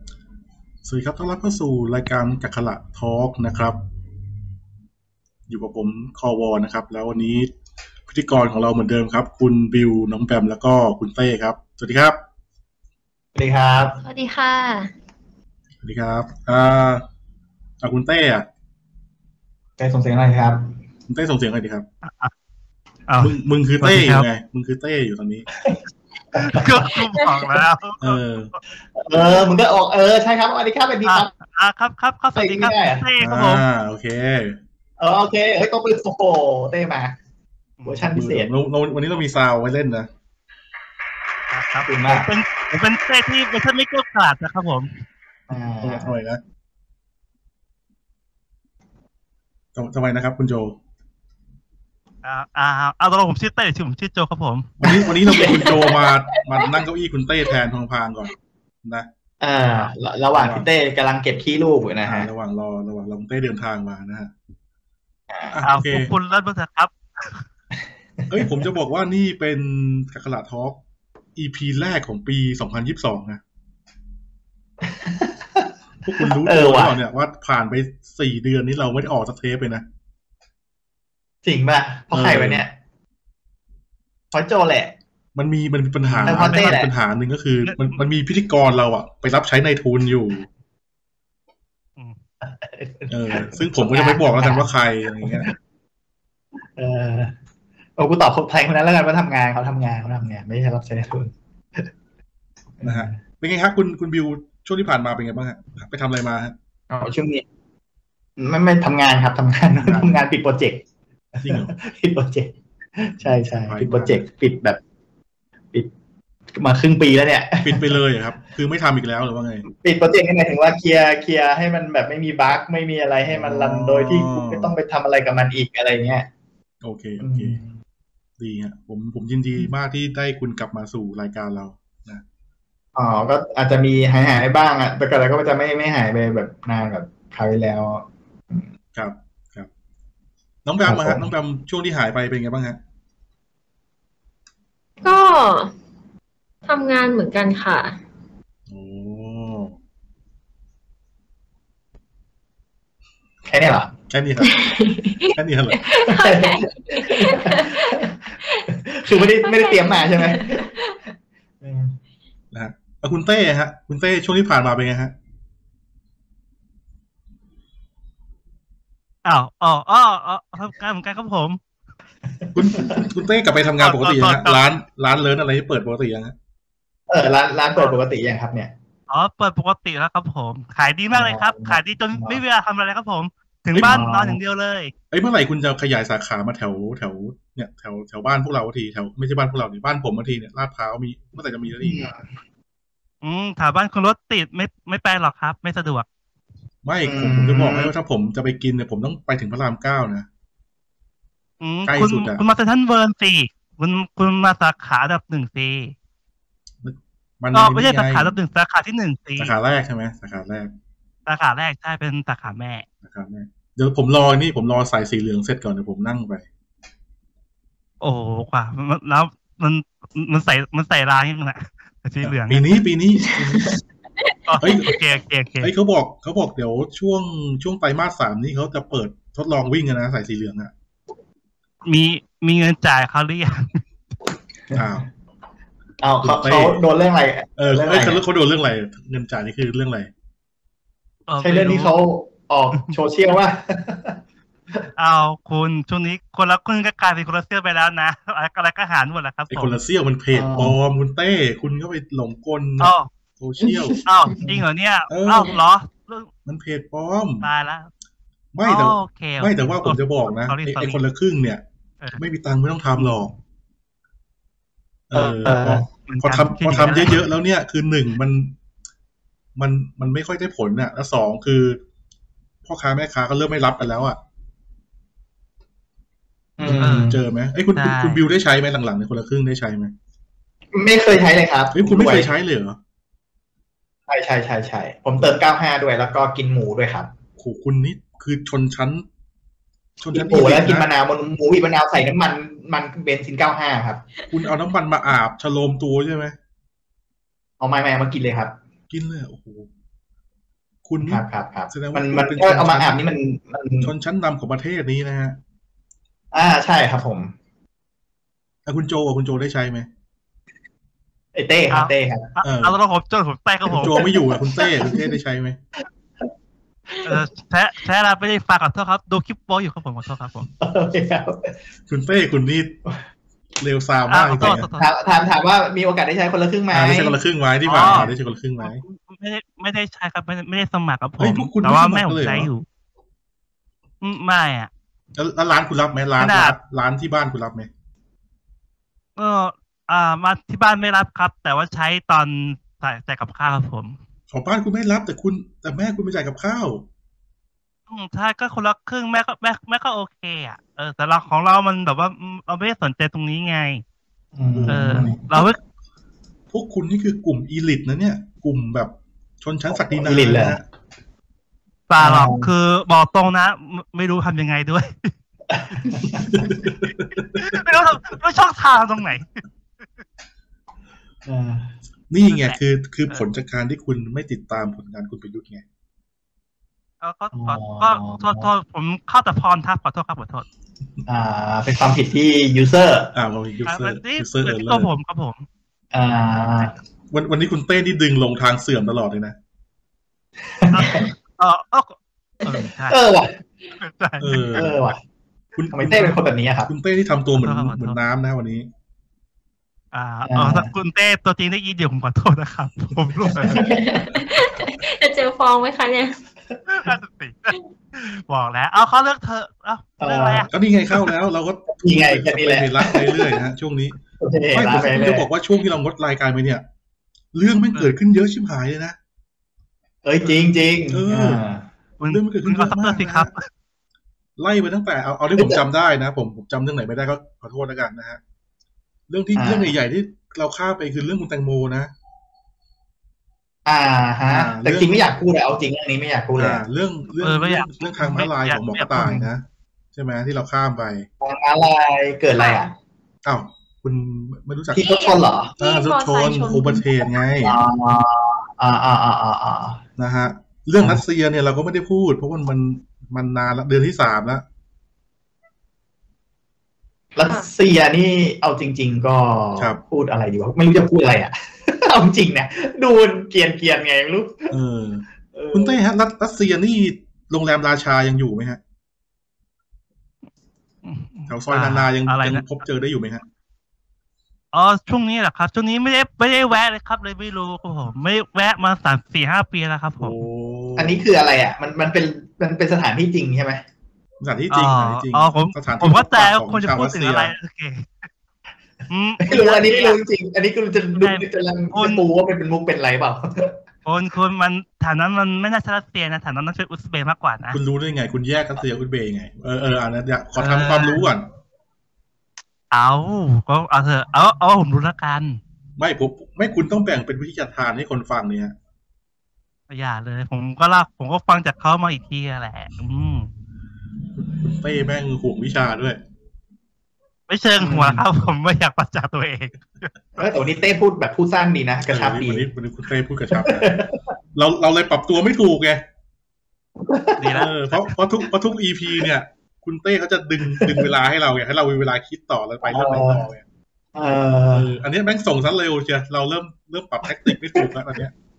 สวัสดีครับต้อนรับเข้าสู่รายการกักขละทอล์กนะครับ อยู่กับผมคอวอนะครับ แล้ววันนี้พิธีกรของเราเหมือนเดิมครับ คุณบิวน้องแบมแล้วก็คุณเต้ครับ สวัสดีครับ สวัสดีครับ สวัสดีค่ะ สวัสดีครับ อ่าอ่าคุณเต้อะ ใจส่งเสียงอะไรครับ คุณเต้ส่งเสียงหน่อยดีครับ อ้าว มึงมึงคือเต้อ สวัสดีครับ ยู่ไง มึงคือเต้อยู่ตอนนี้ ก็กูบอกแล้ว เออ เออมึงก็ออกเออใช่ครับสวัสดีครับสวัสดีครับ อ่ะครับครับครับสวัสดีครับ ใส่ไม่ได้อะ เต้ครับผม อ่า โอเค เออโอเคเฮ้ยต้องไปโอ้โหเต้มาเวอร์ชันพิเศษ เราเราวันนี้เรามีซาวไว้เล่นนะ ครับ ขอบคุณมาก เป็นผมเป็นเต้ที่เป็นเต้ไม่เกรี้ยวกราดนะครับผม อ่า ทำไมนะทำทำไมนะครับ คุณโจ อ่าอ่าเอาตกลงผมชื่อเต้หรือชื่อผมชื่อโจครับผม วันนี้วันนี้เราเป็นคุณโจมา มานั่งเก้าอี้คุณเต้แทนพางพางๆก่อนนะ อ่าระระหว่างที่เต้กำลังเก็บขี้ลูกอยู่นะฮะ ระหว่างรอระหว่างรอคุณเต้เดินทางมานะฮะอ่ะ อ่า โอเค ขอบคุณรัฐบาลครับ เอ้ยผมจะบอกว่านี่เป็นกักขลาทอล์ก EP แรกของปี 2022 นะ พวกคุณรู้ตัวหรือเปล่าเนี่ยว่าผ่านไปสี่เดือนนี้เราไม่ได้ออกสักเทปเลยนะ จริงป่ะเพราะใคร เออ วะเนี่ยเพราะโจแหละ มันมีมันมีปัญหา แต่พอเต้แหละ ปัญหาหนึ่งก็คือ มันมันมีพิธีกรเราอะไปรับใช้ในายทุนอยู่ เออ ซึ่งผมก็จะไม่บอกแล้วกันว่าใครอะไรเงี้ย เออโอ้กูตอบคนไทยคนนั้นแล้วกันว่าทำงานเขาทำงานเขาทำงานไม่ใช่รับใช้ในทุน นะฮะเป็นไงครับคุณคุณบิวช่วงที่ผ่านมาเป็นไงบ้างฮะไปทำอะไรมาฮะ อ๋อช่วงนี้ไม่ไม่ทำงานครับทำงานทำงานปิดโปรเจกต์ จริงเหรอ ปิดโปรเจกต์ใช่ใช่ ไป ปิดโปรเจกต์ปิดแบบ ปิด มาครึ่งปีแล้วเนี่ย ปิดไปเลยเหรอครับ คือไม่ทำอีกแล้วหรือว่าไง ปิดโปรเจกต์นี่หมายถึงว่าเคลียร์เคลียร์ให้มันแบบไม่มีบั๊กไม่มีอะไรให้มันรัน อ๋อ โดยที่กูไม่ต้องไปทำอะไรกับมันอีกอะไรเงี้ย โอเคโอเค ดีฮะผมผมยินดีมากที่ได้คุณกลับมาสู่รายการเรา อ๋อก็อาจจะมีหายหายๆบ้างอะแต่ก็แล้วก็จะไม่ไม่หายไปแบบนานแบบคราวที่แล้ว ครับครับ น้องแบมมา ครั ฮะ บผม น้องแบมช่วงที่หายไปเป็นไงบ้างฮะ ก็ทำงานเหมือนกันค่ะ โอ้ แค่เนี้ ยเหรอ แค่นี้ครับแค่นี้เหรอ คือไม่ได้ไม่ได้เตรียมมา ใช่ไหมอืม นะฮะแล้วคุณเต้ฮะ คุณเต้ช่วงที่ผ่านมาเป็นไงฮะ อ้าวอ๋ออ๋ออ๋อทำการเหมือนกันครับผม คุณคุณเต้กลับไปทำงานปกติยังฮะ ตอนตอน ร้านร้านเลินอะไรที่เปิดปกติยังฮะ เออร้านร้านเปิดปกติยังครับเนี่ย อ๋อเปิดปกติแล้วครับผม ขายดีมากเลยครับ อ๋อ ขายดีจนไม่มีเวลาทำอะไรครับผม ถึงบ้าน อ๋อ นอนอย่างเดียวเลย เอ้ยเมื่อไหร่คุณจะขยายสาขามาแถวแถวเนี่ยแถวแถวบ้านพวกเราทีแถวไม่ใช่บ้านพวกเราเนี่ยบ้านผมทีเนี่ยลาดพร้าวมีเมื่อไหร่จะมีแล้วนี่ อืมถามบ้านคนรถติดไม่ไม่ไปหรอกครับ ไม่สะดวก ไม่ อื ผม มผมจะบอกให้ว่าถ้าผมจะไปกินเนี่ยผมต้องไปถึงพระรามเก้านะ อืม ใกล้ คุณ สุดอะ คุณมาเซนทรันเวิร์นสิคุณคุณมาสาขาอันดับหนึ่งสิ มัน ก็ไม่ใช่สา นี่ง ขาอันดับหนึ่งสาขาที่หนึ่งสิ สาขาแรกใช่ไหมสาขาแรก สาขาแรกใช่เป็นสาขาแม่ สาขาแรกเดี๋ยวผมรอนี่ผมรอสายสีเหลืองเสร็จก่อนเดี๋ยวผมนั่งไป โอ้โหกว่ามันแล้วมันมันใส่มันใส่ลายนี่แหละสีเหลือง ปีนี้ปีนี้ปีนี้ เฮ้ย โอเคโอเคโอเค เฮ้ยเขาบอกเขาบอกเดี๋ยวช่วงช่วงไตรมาสสามนี่เขาจะเปิดทดลองวิ่งกันนะสายสีเหลืองอ่ะ มีมีเงินจ่ายเขาหรือยัง อ้าว เอาเขา ไม่ เขาโดนเรื่องอะไร เออ เรื่องอะไร เอ้ยเขาเขาโดนเรื่องอะไรเงินจ่ายนี่คือเรื่องอะไร ใช่เรื่องที่เขาอ อกโซเชียลว่า เอาคุณช่วงนี้คนละครึ่งก็กลายเป็นคนละเสื้อไปแล้วนะอะไรก็หารหมดแล้วครับ ไอ้ ผ คน ม ละเซี่ยวมันเพจ อ๋อ ปลอมคุณเต้ คุณก็ไปหลงกล อ้าว โซเชียล อ้าวจริงเหรอเนี่ย เออ อ้าวเหรอเรื่อง มันเพจปลอม ตายแล้ว ไม่แต่ อ้าวโอเค ไม่แต่ว่าผมจะบอกนะ สรี่ ไอ้ ส ไอ้ รี่ คนละครึ่งเนี่ย เออ ไม่มีตังค์ไม่ต้องทำหรอกเออ เออ พอ เหมืน พอ กัน ทำพอทำเยอะๆแล้วเนี่ยคือหนึ่งมัน มันมันไม่ค่อยได้ผลน่ะ แล้วสองคือพ่อค้าแม่ค้าก็เริ่มไม่รับกันแล้วอ่ะ ม เจอไหมไอ้ยคุณคุณ ได้ คุณบิวได้ใช้ไหมหลังๆในยคนละครึ่งได้ใช้ไหม ไม่เคยใช้เลยครับ เฮ้ยคุณไม่เคยใช้เลยเหรอ ใช่ใช่ใช่ใช่ผมเติม 95 ด้วยแล้วก็กินหมูด้วยครับ โหคุณนี่คือชนชั้น ชน กิ ชั้ น น หมูแล้วกินมะ นะ นาวมันหมูอีกมะนาวใส่น้ำมันมันเบนซิน 95 ครับ คุณเอาน้ำมันมาอาบชะโลมตัวใช่ไหม เอาไม่ไม่เอามากินเลยครับ กินเลยโอ้โหคุณ ค นี่ รับครับครับ แสดงว่า มัน มั มัน เป็น ก็เอามา ชนชั้น อาบนี่มันมัน ชนชั้นนำของประเทศนี้นะฮะ อ่าใช่ครับผม แล้วคุณโจอ่ะคุณโจได้ใช้ไหม ไอเต้ครับเต้ครับ อ่ะ เออ เอาแล้วผมจนผมแตกครับผม โจไม่อยู่อ่ะคุณเต้คุณเต้ได้ใช้ไหม เออแท้แท้เราไม่ได้ฟังขอโทษครับ ดูคลิปโปอยู่ครับผมขอโทษครับผม โอเคครับ คุณเต้คุณนี่เร็วซาม อ่ะ มาก ข จ อโท ริงษๆ ขอ อ่ะ โทษ ถามถามถามว่ามีโอกาสได้ใช้คนละครึ่งไหม อ่าได้ใช้คนละครึ่งไว้ที่ผ่านมาได้ใช้คนละครึ่งไว้ ไม่ได้ไม่ได้ใช้ครับไม่ได้ไม่ได้สมัครครับผ เฮ้ย ม พวกคุณ แต่ว่า ไม่สมัครแม่ผ กัน ม เลยเหรอ ใช้อยู่อืมไม่อ่ะ แล้วแล้วร้านคุณรับไหมร้าน ขนา ร้า ด นร้านที่บ้านคุณรับไหม ก็อ่ามาที่บ้านไม่รับครับ แต่ว่าใช้ตอนใส่ใส่กับข้าวครับผม ของบ้านคุณไม่รับแต่คุณ แต่แม่คุณไปจ่ายกับข้าว อืมถ้าก็คนละครึ่งแม่ก็แม่แม่ก็โอเคอ่ะเออแต่เราของเรามันแบบว่าอืมเราไม่ได้สนใจตรงนี้ไง ม เออ เราไม่ พวกคุณนี่คือกลุ่มอีลิตนะเนี่ย กลุ่มแบบชนชั้นศักดินา อีลิตเลย นะฮะ ปลาหรอกคือบอกตรงนะไม่ไม่รู้ทำยังไง ด้วย ไม่รู้ทำไม่รู้ช่องทางตรงไหน เออ นี่ไงคือคือ เออ ผลจากการที่คุณไม่ติดตามผลงานคุณประยุทธ์ไง แล้วก็ขอก็โทษโทษผมเข้าแต่พรทับขอโทษครับขอโทษ อ่า เป็นความผิดที่ user อ่าเรายูเซอ วั ร์ นที่ ยูเซอร์เออนวัร์ ที่ เล ตั อ วผ ร์ มครับผม อ่า วันวันนี้คุณเต้นี่ดึงลงทางเสื่อมตลอดเลยนะ เออเออเออใช่ เออว่ะ ใช่ เออ เออว่ะ คุณ ทำไมเต้เป็นคนแบบนี้อะครับ คุณเต้ที่ทำตัวเหมือนเหมือนน้ำนะวันนี้ อ่าเออถ้าคุณเต้ตัวจริงได้ยินเดี๋ยวผมขอโทษนะครับ ผมรู้เลย จะเจอฟองไหมคะเนี่ย บอกแล้ว เอาเขาเลือกเธอเอาเลือกอะไรอ่ะ ก็นี่ไงเข้าแล้ว เราก็ นี่ไง ไป แค่นี้แหละ เรักไปเรื่อยนะฮะช่วงนี้ โอเค ไม่ ลา ผม ไป ผม เล จะ ย บอกว่าช่วงที่เรางดรายการไปเนี่ย เรื่องไม่งเกิดขึ้นเยอะชิบหายเลยนะ เอ้ยจริงจริง เออ อ่า มึง เรื่องมันเกิด มึ ขึ้ ง นเย ก็ อะ ซักเตอ มาก ร์สิ นะครับ ไล่ไปตั้งแต่เอาเอาที่ผมจำได้นะ ผมผมจำเรื่องไหนไม่ได้ก็ขอโทษแล้วกันนะฮะเรื่องที่ อ่า เรื่องใหญ่ๆที่เราข้ามไปคือเรื่องคุณแตงโมนะ อ่าฮะ อ่า แต่จริงไม่อยากพูดเลยเอาจริงเรื่องนี้ไม่อยากพูดเลย อ่า เรื่องเรื่อง เออไม่ เรื่อยอาง ก เรื่องทางม้าลายของหมอกไม่อยาก ระต่ายนะใช่ไหมที่เราข้ามไป ทางมาลายเกิดอะไรอ่ะ อ้าวคุณไม่ไม่รู้จัก ที่รถชนเหรอ เอ่า ที่ รถช มอไซ น ค์ชน อุบัติเหตุไง อ่าอ่าอ่าอ่าอ่าอ่า นะฮะเรื่องรัสเซียเนี่ยเราก็ไม่ได้พูด เพราะมันมันมันนานละเดือนที่สามแล้ว รัสเซียนี่เอาจริง ๆ ก็พูดอะไรดีวะไม่รู้จะพูดอะไร อ่ะ เอาจริงเนี่ยดูเกรียนเกียนๆไงไม่รู้ เออ เออ คุณเต้ฮะรัสรัสเซียนี่โรงแรมราชายังอยู่ไหมฮะแถวซอยนานายัง อะไร ยัง นะ พบเจอได้อยู่ไหมฮะ อ๋อช่วงนี้เหรอครับช่วงนี้ไม่ได้ไม่ได้แวะเลยครับเลยไม่รู้ครับผม ไม่แวะมาสามสี่ห้าปีแล้วครับ ผม อันนี้คืออะไรอ่ะ มันมันเป็นมันเป็นสถานที่จริงใช่ไหม สถานที่จริงสถานที่จริง อ๋อผม สถานที่ ผมว่าแต่ พบป คนจะ ชาว พูรัดส ถึง เซีย อะไรโอเคอืม ไม่รู้อันนี้ไม่รู้จริงๆอันนี้ก็จะดูจะลัง คุณ จะปูว่ามันเป็นมุกเป็นไรเปล่า คนคนมันฐานนั้นมันไม่น่าจะรัสเซียนะฐานนั้นน่าจะเป็นอุซเบกมากกว่านะ คุณรู้ได้ไง คุณแยกรัสเซียกับอุซเบย์ไงเออเอออันนั้นเดี๋ยวขอทำความรู้ก่อน เอาก็เอาเถอะเอาเอาว่าผมรู้ละกัน ไม่ผมไม่คุณต้องแบ่งเป็นวิทยาทานให้คนฟังเนี่ยฮะ อย่าเลย ผมก็เล่าผมก็ฟังจากเขามาอีกทีแหละ อืม คุณเต้แม่งห่วงวิชาด้วย ไม่เชิง อืม หัวครับ ผมไม่อยากประจานตัวเอง เออแต่วันนี้เต้พูดแบบพูดสั้นดีนะกระชับดี วันนี้วันนี้คุณเต้พูดกระชับนะ เราเราเลยปรับตัวไม่ถูกไง ดีแล้ว เออเพราะเพราะทุกเพราะทุกอีพีเนี่ย คุณเต้เขาจะดึงดึงเวลาให้เราไงให้เรามีเวลาคิดต่อแล้วไปเรื่องไหนต่อไง เอ เออออันเนี้ยแม่งส่งซะเร็วเชียเราเริ่มเริ่มปรับแท็กติกไม่ถูกแล้วตอนเนี้ย